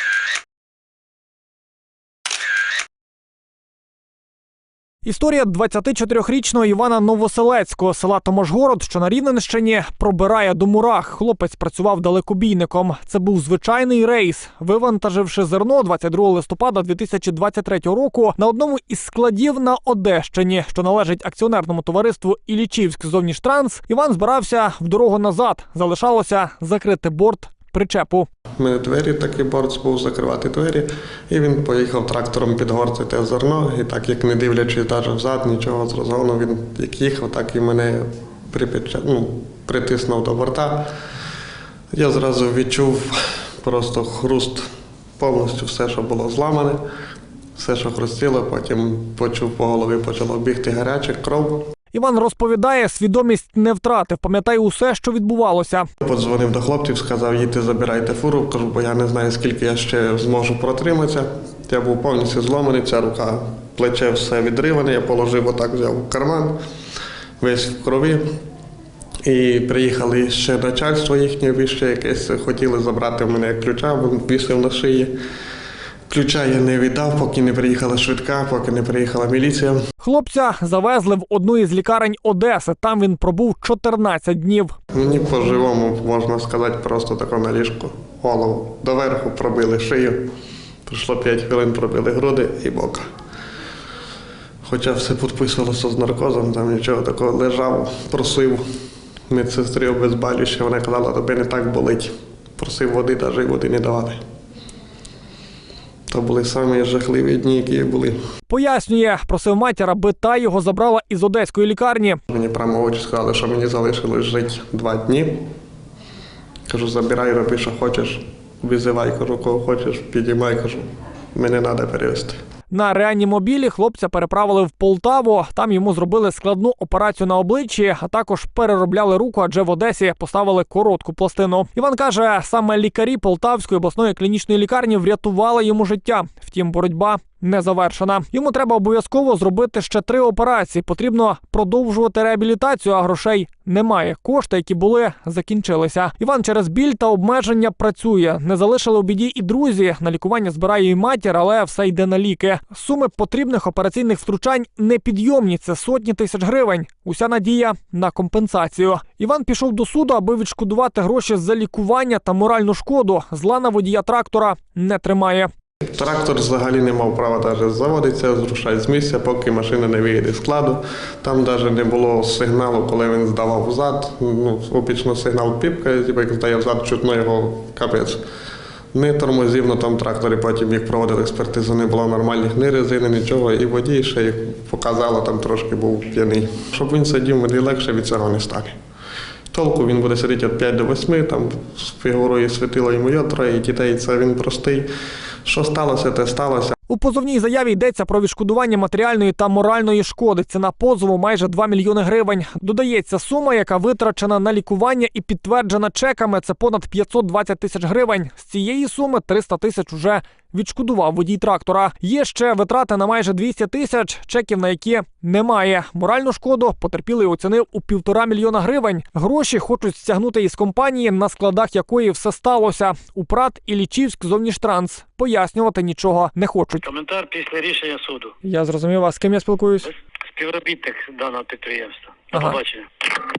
Історія 24-річного Івана Новоселецького села Томожгород, що на Рівненщині, пробирає до мурах. Хлопець працював далекобійником. Це був звичайний рейс. Вивантаживши зерно 22 листопада 2023 року на одному із складів на Одещині, що належить акціонерному товариству Ілічівськ зовніштранс, Іван збирався в дорогу назад. Залишалося закрити борт причепу. Мене двері такий борт був закривати двері, і він поїхав трактором підгортити зерно. І так як не дивлячись навіть взад, нічого з розгону, він як їхав, так і мене припече- ну, притиснув до борта. Я зразу відчув просто хруст повністю все, що було зламане, все, що хрустіло, потім почув по голові, почало бігти гаряче, кров. Іван розповідає, свідомість не втратив, пам'ятає усе, що відбувалося. Подзвонив до хлопців, сказав, їдьте, забирайте фуру. Кажу, бо я не знаю, скільки я ще зможу протриматися. Я був повністю зломаний, ця рука, плече все відриване, я положив отак, взяв в карман, весь в крові. І приїхали ще начальство їхнє вище якесь, хотіли забрати в мене ключа, вісив на шиї. Ключа я не віддав, поки не приїхала швидка, поки не приїхала міліція. Хлопця завезли в одну із лікарень Одеси. Там він пробув 14 днів. Мені по-живому, можна сказати, просто тако на ліжку, голову. Доверху пробили шию. Пройшло 5 хвилин, пробили груди і бока. Хоча все підписувалося з наркозом, там нічого такого лежав, просив медсестри обезболююче, вона казала, тобі не так болить. Просив води, навіть води не давали. То були самі жахливі дні, які були. Пояснює, просив матір, аби та його забрала із одеської лікарні. Мені прямо в очі сказали, що мені залишилось жити два дні. Кажу, забирай, роби, що хочеш, визивай, кажу, кого хочеш, підіймай, кажу, мене треба перевезти. На реанімобілі хлопця переправили в Полтаву. Там йому зробили складну операцію на обличчі, а також переробляли руку, адже в Одесі поставили коротку пластину. Іван каже, саме лікарі Полтавської обласної клінічної лікарні врятували йому життя. Втім, боротьба не завершена. Йому треба обов'язково зробити ще три операції. Потрібно продовжувати реабілітацію, а грошей немає. Кошти, які були, закінчилися. Іван через біль та обмеження працює. Не залишили у біді і друзі. На лікування збирає і матір, але все йде на ліки. Суми потрібних операційних втручань непідйомні. Це сотні тисяч гривень. Уся надія на компенсацію. Іван пішов до суду, аби відшкодувати гроші за лікування та моральну шкоду. Зла на водія трактора не тримає. Трактор взагалі не мав права навіть заводитися, зрушати з місця, поки машина не виїде з складу. Там навіть не було сигналу, коли він здавав взад. Ну, обічно сигнал піпкає, типу, як здає взад, чутно його капець. Не тормозів на тому тракторі, потім їх проводили експертизу, не було нормальних ні резини, нічого. І водій ще як показало, там трошки був п'яний. Щоб він сидів, мені легше від цього не стане. Толку він буде сидіти від 5 до 8, там з фігурою світило йому його троє дітей, це він простий. Що сталося, те сталося. У позовній заяві йдеться про відшкодування матеріальної та моральної шкоди. Ціна позову майже 2 мільйони гривень. Додається сума, яка витрачена на лікування і підтверджена чеками. Це понад 520 тисяч гривень. З цієї суми 300 тисяч уже відшкодував водій трактора. Є ще витрати на майже 200 тисяч, чеків на які немає. Моральну шкоду потерпілий оцінив у півтора мільйона гривень. Гроші хочуть стягнути із компанії, на складах якої все сталося. У ПРАТ і Лічівськ зовніштранс пояснювати нічого не хочуть. Коментар після рішення суду. Я зрозумів, а з ким я спілкуюсь? Співробітник даного підприємства. Ага. побачення.